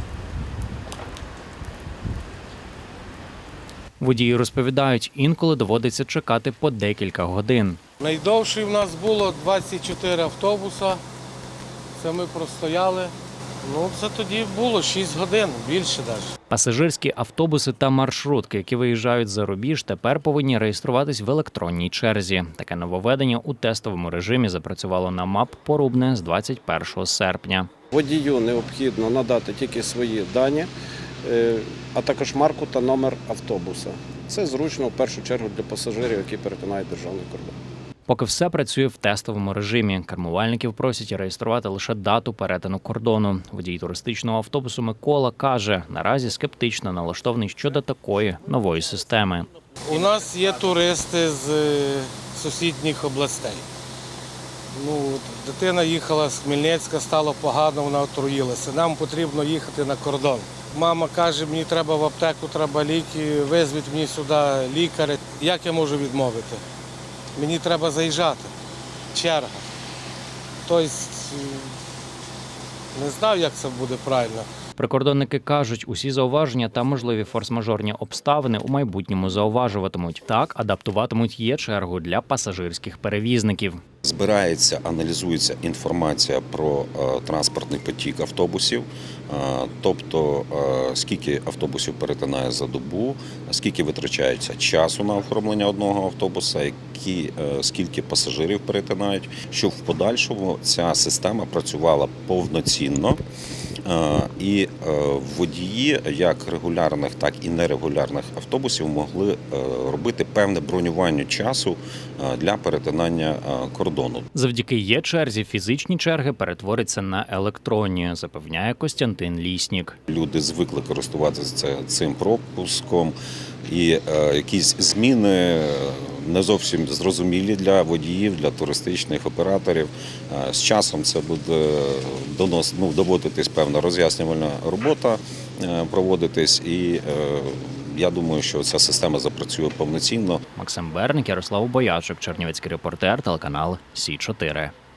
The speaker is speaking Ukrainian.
Водії розповідають, інколи доводиться чекати по декілька годин. Найдовший в нас було 24 автобуса. Це ми простояли. Ну, це тоді було 6 годин, більше навіть. Пасажирські автобуси та маршрутки, які виїжджають за рубіж, тепер повинні реєструватись в електронній черзі. Таке нововведення у тестовому режимі запрацювало на МАП Порубне з 21 серпня. Водію необхідно надати тільки свої дані, е, а також марку та номер автобуса. Це зручно в першу чергу для пасажирів, які перетинають державний кордон. Поки все працює в тестовому режимі. Кермувальників просять реєструвати лише дату перетину кордону. Водій туристичного автобусу Микола каже, наразі скептично налаштований щодо такої нової системи. У нас є туристи з е, сусідніх областей. Ну, дитина їхала з Хмельницька, стало погано, вона отруїлася. Нам потрібно їхати на кордон. Мама каже, мені треба в аптеку, треба ліки, визвіть мені сюди лікаря. Як я можу відмовити? Мені треба заїжджати. Черга. Тобто, е, не знаю, як це буде правильно. Прикордонники кажуть, усі зауваження та можливі форс-мажорні обставини у майбутньому зауважуватимуть. Так адаптуватимуть є чергу для пасажирських перевізників. Збирається, аналізується інформація про е, транспортний потік автобусів, е, тобто е, скільки автобусів перетинає за добу, скільки витрачається часу на оформлення одного автобуса, які, скільки пасажирів перетинають, щоб в подальшому ця система працювала повноцінно. Е, І е, водії як регулярних, так і нерегулярних автобусів могли е, робити певне бронювання часу для перетинання кордону. Завдяки є черзі фізичні черги перетворяться на електронні, запевняє Костянтин Ліснік. Люди звикли користуватися цим пропуском, і е, якісь зміни е, не зовсім зрозумілі для водіїв, для туристичних операторів. Е, З часом це буде донос, ну, доводитись певна роз'яснювальна робота проводитись, і я думаю, що ця система запрацює повноцінно. Максим Берник, Ярослав Боячик, Чернівецький репортер, телеканал Сі 4